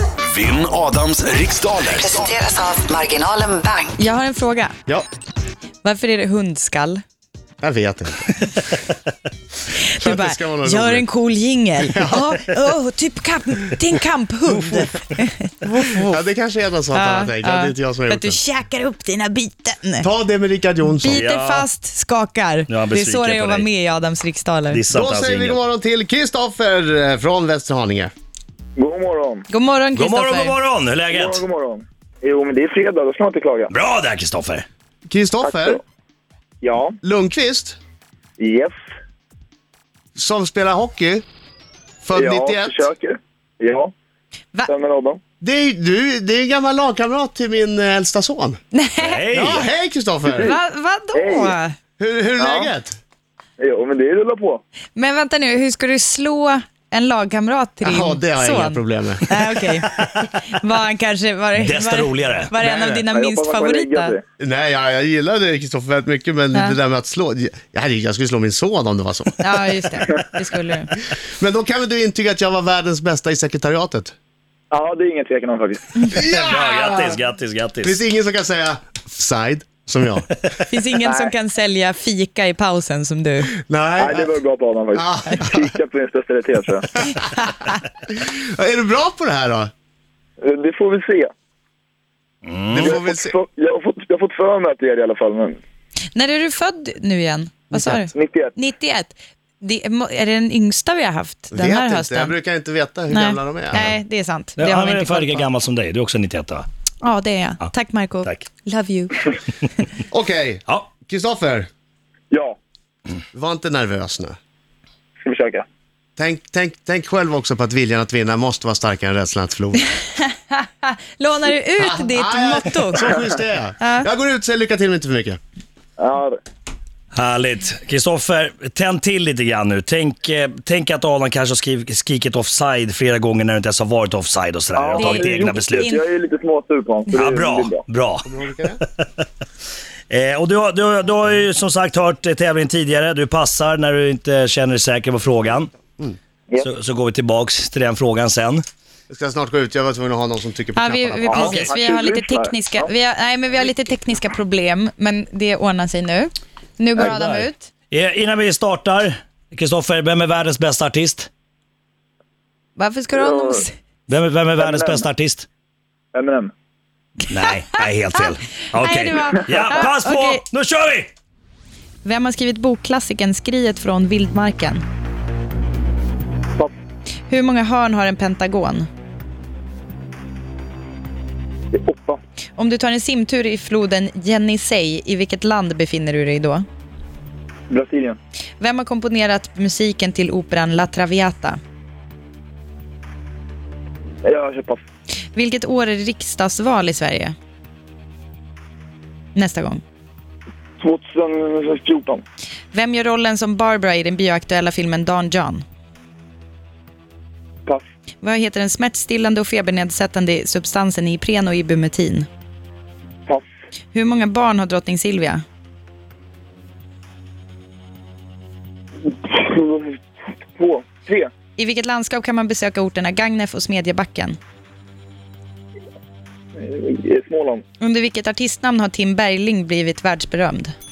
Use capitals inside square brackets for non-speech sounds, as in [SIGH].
Vinn Adams riksdaler. presenteras av Marginalen Bank. jag har en fråga. Ja, Varför är det [LAUGHS] hundskall? jag [LAUGHS] vet inte. Du att det bara, ska vara något gör roligt." en cool [LAUGHS] jingel. Ja, åh, typ kamp, det är en kamphund. Ja, det kanske är något sånt han har tänkt. Ja, Det är inte jag som har För gjort att du det. käkar upp dina byten. Ta det med Rickard Jonsson. Biter Ja. fast, skakar. Nu är han det är så besviken det är på att vara dig. med i Adams riksdaler. Dissat Då hans säger vi jingel. god morgon till Kristoffer eh, från Västerhaninge. God morgon. God morgon God morgon, god Kristoffer. morgon! Hur är God läget? morgon, god morgon. Jo, men det är fredag, då ska man inte klaga. Bra där Kristoffer! Tack Kristoffer så. Ja, Lundqvist, yes. som spelar hockey, född Jag 91. försöker. Ja, Va? stämmer Adam. Det är, du, det är en gammal lagkamrat till min eh, äldsta son. Hej! Ja, hej Kristoffer! Va, vadå? Hej. Hur, hur är Ja. läget? Jo, men det rullar på. Men vänta nu, hur ska du slå en lagkamrat till din Jaha, det har jag son? inga problem med. Nej, [LAUGHS] okej. Var han kanske... Var, Desto var, roligare. Var det en Nej, av nej. dina Jag minst hoppas man kan lägga favoriter? sig. Nej, jag, jag gillade Kristoffer väldigt mycket, men Ja. det där med att slå. Jag, hade- jag skulle slå min son om det [LAUGHS] var så. Ja, just det. Det skulle du. Men då kan väl du intyga att jag var världens bästa i sekretariatet? Ja, det är ingen tvekan om faktiskt. Bra, grattis, grattis, Det grattis! finns ingen som kan säga side som [LAUGHS] jag. finns ingen som kan sälja fika i pausen som du. Nej. Nej, det var bra på Adam Ja. faktiskt. Kika på din specialitet tror jag. Är du bra på det här då? Eh, Det får vi se. Det Mm. Jag får har, vi se. fått, jag, har fått, jag har fått för mig att det är det i alla fall, men När är du född nu igen? Vad sa du? 91. 91. Det, är må- är det den yngsta vi har haft den Vet här inte. hösten? Jag brukar inte veta hur gamla de är. Nej, det är sant. Det Ja, har han vi är inte ungefär koll lika på. gammal som dig, du är också 91 va? Ja, det är jag. Tack Marco. Tack. Love you. Okej, Ja, Kristoffer. Ja, Var inte nervös nu. ska försöka. Tänk, tänk, tänk själv också på att viljan att vinna måste vara starkare än rädslan [LAUGHS] att förlora. Lånar du ut ditt Ah, ja. motto? Så schysst är jag. Jag går ut och säger lycka till men inte för mycket. Ja, det- härligt. Kristoffer, tänd till lite grann nu. Tänk, eh, tänk att Adam kanske har skriv, skrikit offside flera gånger när du inte ens har varit offside och sådär. och det- tagit det- egna det- beslut. jag är ju lite småsur på honom. så Ja, det- det är bra, bra. det? Eh, och du, har- du, har- du har ju som sagt hört eh, tävlingen tidigare. Du passar när du inte känner dig säker på frågan. Mm. Så, så går vi tillbaks till den frågan sen. Jag ska snart gå ut, jag var tvungen att ha någon som trycker på Ja, vi, knapparna. vi, precis. Vi har lite tekniska, vi har, nej, men vi har lite tekniska problem, men det ordnar sig nu. Nu går Adam där. ut. Eh, innan vi startar, Kristoffer, vem är världens bästa artist? Varför ska du ha nos? Vem, är- vem är världens Eminem. bästa artist? Eminem. Nej, nej helt fel. [LAUGHS] Nej, Okej. det var- Ja, pass på! Okej. Nu kör vi! Vem har skrivit bokklassikern Skriet från vildmarken? Pass. Hur många hörn har en pentagon? Det är åtta. Om du tar en simtur i floden Jenisej, i vilket land befinner du dig då? Brasilien. Vem har komponerat musiken till operan La Traviata? Jag kör pass. Vilket år är det riksdagsval i Sverige? Nästa gång. 2014. Vem gör rollen som Barbara i den bioaktuella filmen Don John? Pass. Vad heter den smärtstillande och febernedsättande substansen Ipren och Ibumetin? Pass. Hur många barn har drottning Silvia? Två. Tre. I vilket landskap kan man besöka orterna Gagnef och Smedjebacken? Eh, Småland. Under vilket artistnamn har Tim Bergling blivit världsberömd?